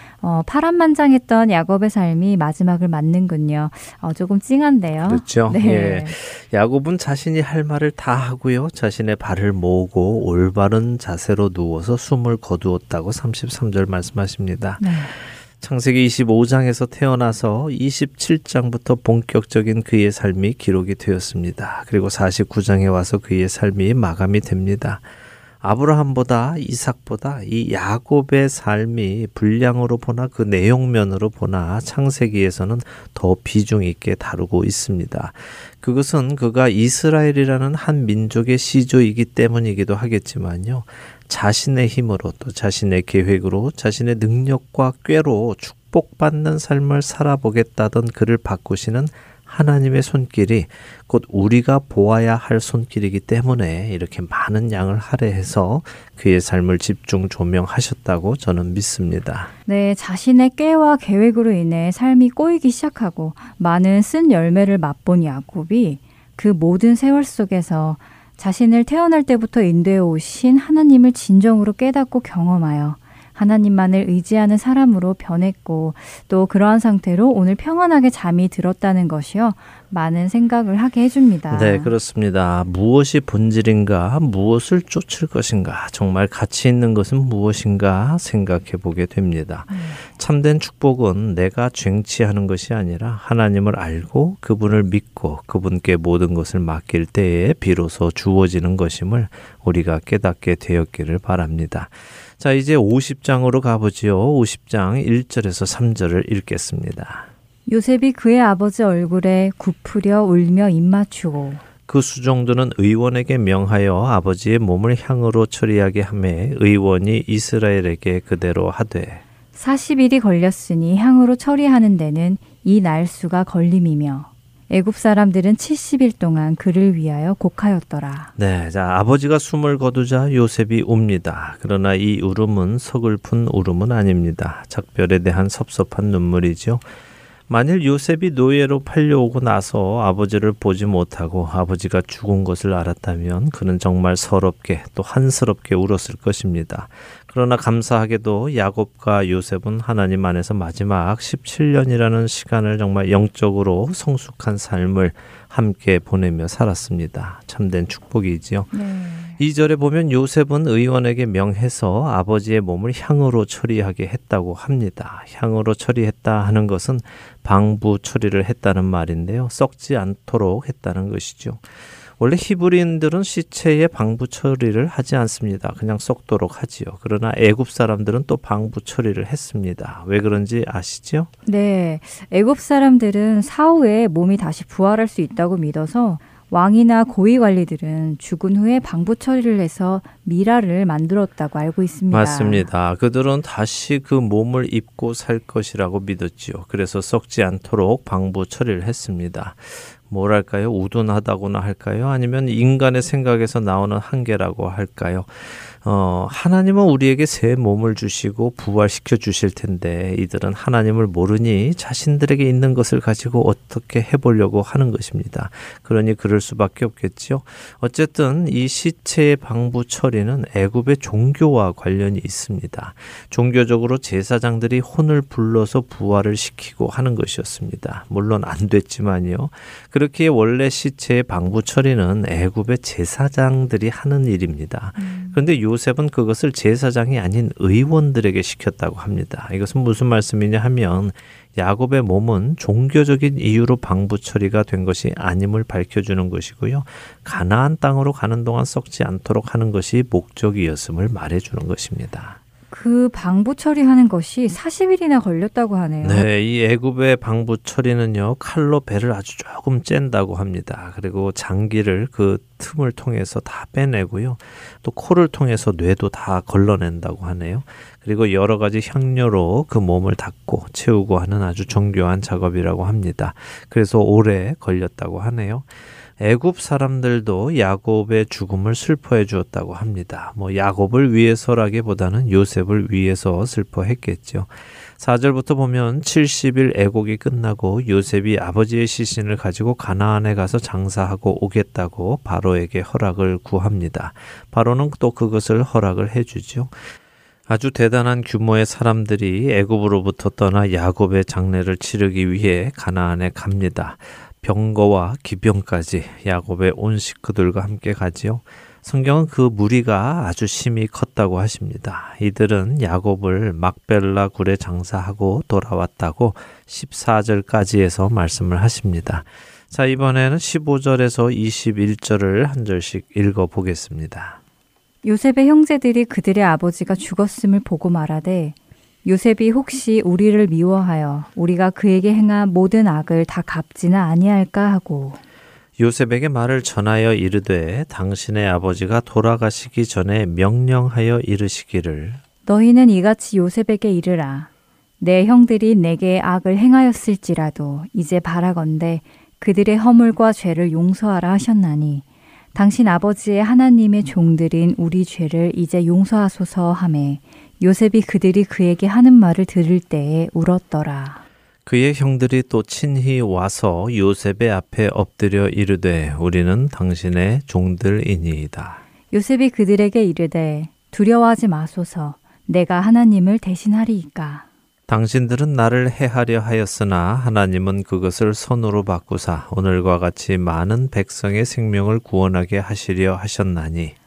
어, 파란만장했던 야곱의 삶이 마지막을 맞는군요. 어, 조금 찡한데요. 그렇죠. 네. 예. 야곱은 자신이 할 말을 다 하고요. 자신의 발을 모으고 올바른 자세로 누워서 숨을 거두었다고 33절 말씀하십니다. 네. 창세기 25장에서 태어나서 27장부터 본격적인 그의 삶이 기록이 되었습니다. 그리고 49장에 와서 그의 삶이 마감이 됩니다. 아브라함보다 이삭보다 이 야곱의 삶이 분량으로 보나 그 내용면으로 보나 창세기에서는 더 비중 있게 다루고 있습니다. 그것은 그가 이스라엘이라는 한 민족의 시조이기 때문이기도 하겠지만요. 자신의 힘으로 또 자신의 계획으로 자신의 능력과 꾀로 축복받는 삶을 살아보겠다던 그를 바꾸시는 하나님의 손길이 곧 우리가 보아야 할 손길이기 때문에 이렇게 많은 양을 할애해서 그의 삶을 집중 조명하셨다고 저는 믿습니다. 네, 자신의 꾀와 계획으로 인해 삶이 꼬이기 시작하고 많은 쓴 열매를 맛본 야곱이 그 모든 세월 속에서 자신을 태어날 때부터 인도해 오신 하나님을 진정으로 깨닫고 경험하여 하나님만을 의지하는 사람으로 변했고 또 그러한 상태로 오늘 평안하게 잠이 들었다는 것이요. 많은 생각을 하게 해줍니다. 네, 그렇습니다. 무엇이 본질인가, 무엇을 쫓을 것인가, 정말 가치 있는 것은 무엇인가 생각해 보게 됩니다. 음. 참된 축복은 내가 쟁취하는 것이 아니라 하나님을 알고 그분을 믿고 그분께 모든 것을 맡길 때에 비로소 주어지는 것임을 우리가 깨닫게 되었기를 바랍니다. 자, 이제 50장으로 가보지요. 50장 1절에서 3절을 읽겠습니다. 요셉이 그의 아버지 얼굴에 굽으려 울며 입맞추고 그 수종들은 의원에게 명하여 아버지의 몸을 향으로 처리하게 하매 의원이 이스라엘에게 그대로 하되 40일이 걸렸으니 향으로 처리하는 데는 이 날수가 걸림이며 애굽 사람들은 70일 동안 그를 위하여 곡하였더라. 네, 자 아버지가 숨을 거두자 요셉이 웁니다. 그러나 이 울음은 서글픈 울음은 아닙니다. 작별에 대한 섭섭한 눈물이죠. 만일 요셉이 노예로 팔려오고 나서 아버지를 보지 못하고 아버지가 죽은 것을 알았다면 그는 정말 서럽게 또 한스럽게 울었을 것입니다. 그러나 감사하게도 야곱과 요셉은 하나님 안에서 마지막 17년이라는 시간을 정말 영적으로 성숙한 삶을 함께 보내며 살았습니다. 참된 축복이지요. 네. 2절에 보면 요셉은 의원에게 명해서 아버지의 몸을 향으로 처리하게 했다고 합니다. 향으로 처리했다 하는 것은 방부 처리를 했다는 말인데요. 썩지 않도록 했다는 것이죠. 원래 히브리인들은 시체에 방부 처리를 하지 않습니다. 그냥 썩도록 하지요. 그러나 애굽 사람들은 또 방부 처리를 했습니다. 왜 그런지 아시죠? 네. 애굽 사람들은 사후에 몸이 다시 부활할 수 있다고 믿어서 왕이나 고위 관리들은 죽은 후에 방부 처리를 해서 미라를 만들었다고 알고 있습니다. 맞습니다. 그들은 다시 그 몸을 입고 살 것이라고 믿었지요. 그래서 썩지 않도록 방부 처리를 했습니다. 뭐랄까요? 우둔하다고나 할까요? 아니면 인간의 생각에서 나오는 한계라고 할까요? 어, 하나님은 우리에게 새 몸을 주시고 부활시켜 주실 텐데 이들은 하나님을 모르니 자신들에게 있는 것을 가지고 어떻게 해보려고 하는 것입니다. 그러니 그럴 수밖에 없겠지요. 어쨌든 이 시체의 방부 처리는 애굽의 종교와 관련이 있습니다. 종교적으로 제사장들이 혼을 불러서 부활을 시키고 하는 것이었습니다. 물론 안 됐지만요. 그렇게 원래 시체의 방부 처리는 애굽의 제사장들이 하는 일입니다. 음. 그런데 요 요셉은 그것을 제사장이 아닌 의원들에게 시켰다고 합니다. 이것은 무슨 말씀이냐 하면 야곱의 몸은 종교적인 이유로 방부 처리가 된 것이 아님을 밝혀주는 것이고요. 가나안 땅으로 가는 동안 썩지 않도록 하는 것이 목적이었음을 말해주는 것입니다. 그 방부 처리하는 것이 40일이나 걸렸다고 하네요. 네, 이 애굽의 방부 처리는요 칼로 배를 아주 조금 쨘다고 합니다. 그리고 장기를 그 틈을 통해서 다 빼내고요, 또 코를 통해서 뇌도 다 걸러낸다고 하네요. 그리고 여러 가지 향료로 그 몸을 닦고 채우고 하는 아주 정교한 작업이라고 합니다. 그래서 오래 걸렸다고 하네요. 애굽 사람들도 야곱의 죽음을 슬퍼해 주었다고 합니다. 뭐 야곱을 위해서라기보다는 요셉을 위해서 슬퍼했겠죠. 4절부터 보면 70일 애곡이 끝나고 요셉이 아버지의 시신을 가지고 가나안에 가서 장사하고 오겠다고 바로에게 허락을 구합니다. 바로는 또 그것을 허락을 해 주죠. 아주 대단한 규모의 사람들이 애굽으로부터 떠나 야곱의 장례를 치르기 위해 가나안에 갑니다. 병거와 기병까지 야곱의 온 식구들과 함께 가지요. 성경은 그 무리가 아주 심히 컸다고 하십니다. 이들은 야곱을 막벨라 굴에 장사하고 돌아왔다고 14절까지에서 말씀을 하십니다. 자, 이번에는 15절에서 21절을 한 절씩 읽어 보겠습니다. 요셉의 형제들이 그들의 아버지가 죽었음을 보고 말하되 요셉이 혹시 우리를 미워하여 우리가 그에게 행한 모든 악을 다 갚지는 아니할까 하고 요셉에게 말을 전하여 이르되 당신의 아버지가 돌아가시기 전에 명령하여 이르시기를. 너희는 이같이 요셉에게 이르라. 내 형들이 내게 악을 행하였을지라도 이제 바라건대 그들의 허물과 죄를 용서하라 하셨나니 당신 아버지의 하나님의 종들인 우리 죄를 이제 용서하소서 하매 요셉이 그들이 그에게 하는 말을 들을 때에 울었더라. 그의 형들이 또 친히 와서 요셉의 앞에 엎드려 이르되 우리는 당신의 종들이니이다. 요셉이 그들에게 이르되 두려워하지 마소서 내가 하나님을 대신하리이까. 당신들은 나를 해하려 하였으나 하나님은 그것을 선으로 바꾸사 오늘과 같이 많은 백성의 생명을 구원하게 하시려 하셨나니